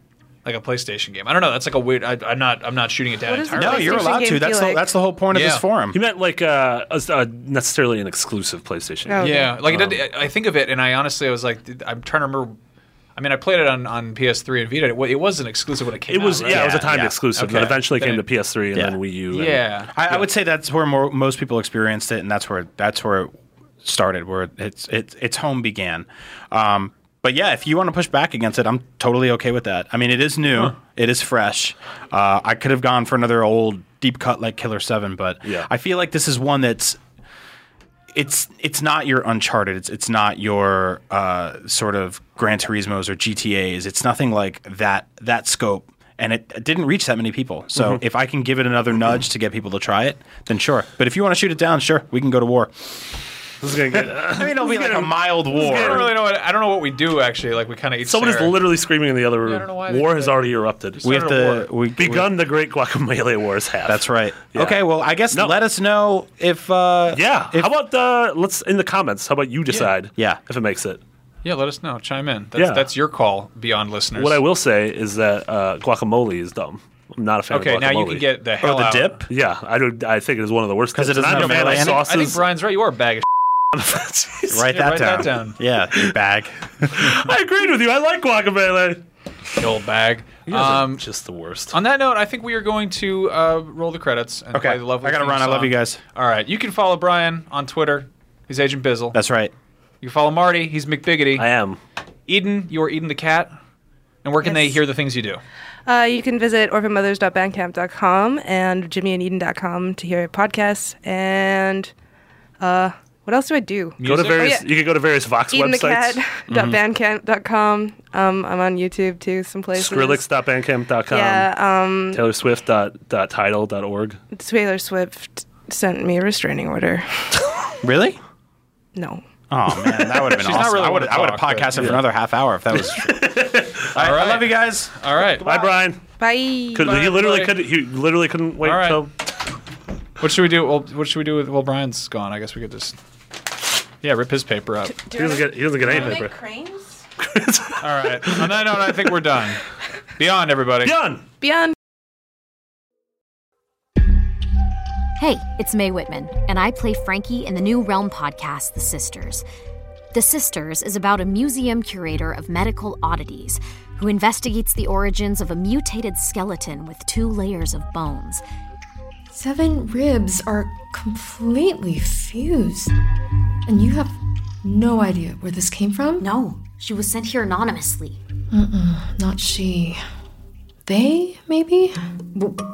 Like a PlayStation game, I don't know. That's like a weird. I, I'm not. I'm not shooting it down What is the entirely. no, you're PlayStation allowed game to. feel That's the, like- that's the whole point of Yeah. this forum. You meant like uh, a, a necessarily an exclusive PlayStation. game. Oh. Okay. Yeah, like it did, I think of it, and I honestly I was like, th- I'm trying to remember. I mean, I played it on, on PS3 and Vita. It, wa- it was an exclusive when it came It out. was yeah, right? it was a timed yeah. exclusive. Okay. That eventually Then came it- to PS3 and Yeah. then Wii U. and- yeah. I, I would say that's where more, most people experienced it, and that's where that's where it started, where its its its home began. Um, but yeah, if you want to push back against it, I'm totally okay with that. I mean, it is new, it is fresh. Uh, I could have gone for another old deep cut like Killer Seven, but Yeah. I feel like this is one that's it's it's not your Uncharted. It's it's not your uh, sort of Gran Turismo's or GTA's. It's nothing like that that scope. And it it didn't reach that many people. So Mm-hmm. if I can give it another nudge to get people to try it, then sure. But if you want to shoot it down, sure, we can go to war. This is gonna get. I mean, it'll be like a mild war. I don't really know. What, I don't know what we do actually. Like we kind of Someone is literally screaming in the other I don't room. know why they War did has that. already erupted. we have to we, begun we- the great guacamole wars have. that's right. Yeah. Okay, well, I guess No. let us know if uh, Yeah. if- how about uh, let's in the comments? How about you decide? Yeah. If it makes it. Yeah, let us know. Chime in. That's, Yeah. that's your call, Beyond listeners. What I will say is that uh, guacamole is dumb. I'm not a fan. okay, of now guacamole. you can get the or hell the out. dip. Yeah, I do. I think it is one of the worst 'Cause it dips, and doesn't I have don't mayonnaise? know I think sauces. Brian's right. You are a bag of. Write, Yeah, that, write down. that down. Yeah, you bag. I agreed with you. I like guacamole. shit, old bag. Um, just the worst. On that note, I think we are going to uh, roll the credits and Okay. play the lovely. I gotta theme run. I love song. you guys. All right, you can follow Brian on Twitter. He's Agent Bizzle. That's right. you can follow Marty. He's McBiggity. I am. Eden, you are Eden the cat. And where can they Yes. hear the things you do? Uh, you can visit orphanmothers.bandcamp.com and jimmyandeden.com to hear podcasts. And uh, What else do I do? Go to Music? various. Oh, yeah. You can go to various Vox websites. EdenTheCat.bandcamp.com. Um, I'm on YouTube too, some places. Skrillex.bandcamp.com. Yeah. Um, TaylorSwift.tidal.org. Taylor Swift sent me a restraining order. Really? No. Oh man, that would have been She's not awesome. really I would one to I would have talk, but- podcasted for another half hour if that was true. All right, right. I love you guys. All right. Bye, Brian. Bye. Could, Bye, he literally Brian. could. He literally couldn't wait All right. till What should we do? Well, what should we do with? Well, Brian's gone. I guess we could just. Yeah, rip his paper up. he doesn't get. He doesn't get any paper. cranes? All right. On that note, I think we're done. Beyond everybody. Done. Beyond Hey, it's Mae Whitman, and I play Frankie in the new Realm podcast, The Sisters. The Sisters is about a museum curator of medical oddities who investigates the origins of a mutated skeleton with two layers of bones. Seven ribs are completely fused. And you have no idea where this came from? No, she was sent here anonymously. Not she. They, maybe? W-